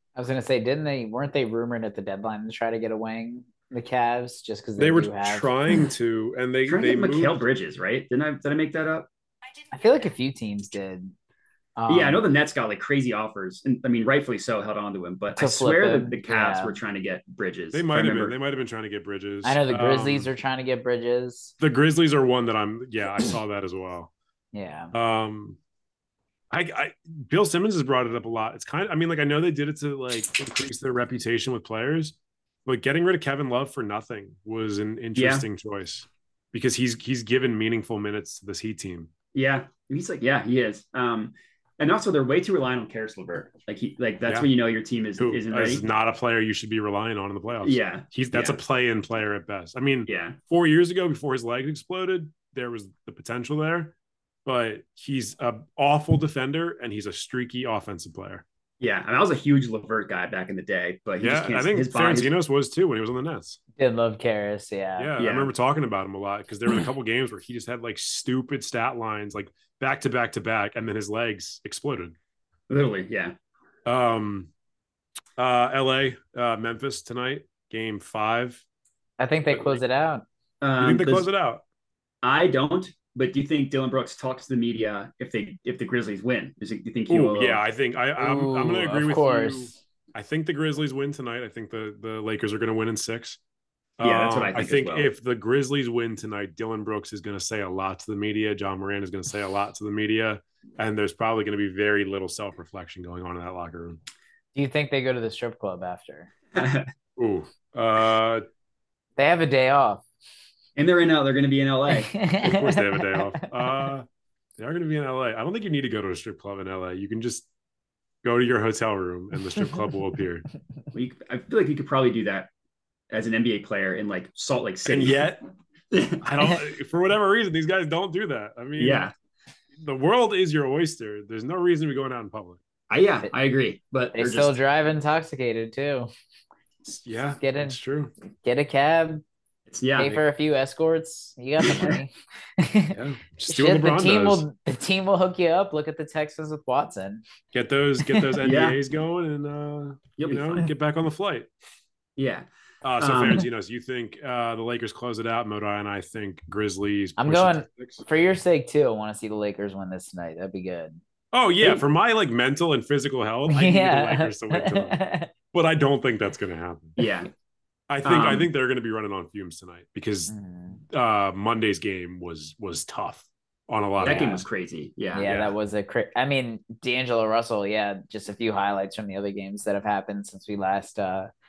I was gonna say, didn't they? Weren't they rumored at the deadline to try to get a wing? The Cavs, just because they, They were do have- trying to, and they Trying to they get Mikhail moved. Bridges, right? Didn't I did I make that up? I feel like a few teams did. Um, yeah, I know the Nets got like crazy offers, and I mean rightfully so held on to him, but To I flip swear him, that the Cavs yeah. were trying to get Bridges. They if I might have been. remember. They might have been trying to get Bridges. I know the Grizzlies Um, are trying to get Bridges. The Grizzlies are one that I'm. Yeah, I saw that as well. Yeah, Um, I, I Bill Simmons has brought it up a lot. It's kind of, I mean, like I know they did it to like increase their reputation with players, but getting rid of Kevin Love for nothing was an interesting choice because he's he's given meaningful minutes to this Heat team. Yeah, he's like, yeah, he is. Um, and also they're way too reliant on Karis LeVert. Like he, like that's Yeah. when you know your team is Who isn't is ready. not a player you should be relying on in the playoffs. Yeah, He's that's Yeah. a play-in player at best. I mean, yeah, four years ago before his leg exploded, there was the potential there, but he's an awful defender and he's a streaky offensive player. yeah. I, mean, I was a huge LeVert guy back in the day, but he just yeah, can't, I think his body. Ferentinos was too when he was on the Nets. Did love Karis, yeah. Yeah, Yeah. I remember talking about him a lot because there were a couple games where he just had like stupid stat lines, like back to back to back, and then his legs exploded. literally, yeah. Um, uh, L.A. Uh, Memphis tonight, game five. I think they close it out. You Um, think they does- close it out? I don't. But do you think Dylan Brooks talks to the media if they if the Grizzlies win? Is it, do you think he Ooh, will? yeah, I think I, I'm, I'm Ooh, going to agree of with course. you. I think the Grizzlies win tonight. I think the the Lakers are going to win in six. Um, Yeah, that's what I think as well. if the Grizzlies win tonight, Dylan Brooks is going to say a lot to the media. John Moran is going to say a lot to the media, and there's probably going to be very little self reflection going on in that locker room. Do you think they go to the strip club after? Ooh, uh, They have a day off. and they're in L. They're going to be in L.A. of course they have a day off. Uh, they are going to be in LA. I don't think you need to go to a strip club in LA. You can just go to your hotel room, and the strip club will appear. We, I feel like you could probably do that as an NBA player in like Salt Lake City. And yet, I don't. For whatever reason, these guys don't do that. I mean, yeah, the world is your oyster. There's no reason to be going out in public. I, yeah, I agree. But They they're still just, drive intoxicated too. Yeah, Get in. It's true. Get a cab, it's, yeah, pay for a few escorts. You got the money. Yeah, just do what Shit, the LeBron team does. will the team will hook you up. Look at the Texans with Watson. Get those, get those Yeah. NDAs going, and uh, you'll you be know, fine. get back on the flight. Yeah, Uh, so Um, Ferentinos, you think uh, the Lakers close it out? Modi and I think Grizzlies. I'm push it going- to six. For your sake too, I want to see the Lakers win this tonight. That'd be good. Oh yeah, for my like mental and physical health, I need the yeah. Lakers to win tonight. But I don't think that's going to happen. yeah. I think I Um, think they're going to be running on fumes tonight because Mm. uh, Monday's game was was tough on a lot That of game guys. was crazy. yeah, Yeah, Yeah. that was a cra- I mean, D'Angelo Russell, yeah, just a few highlights from the other games that have happened since we last uh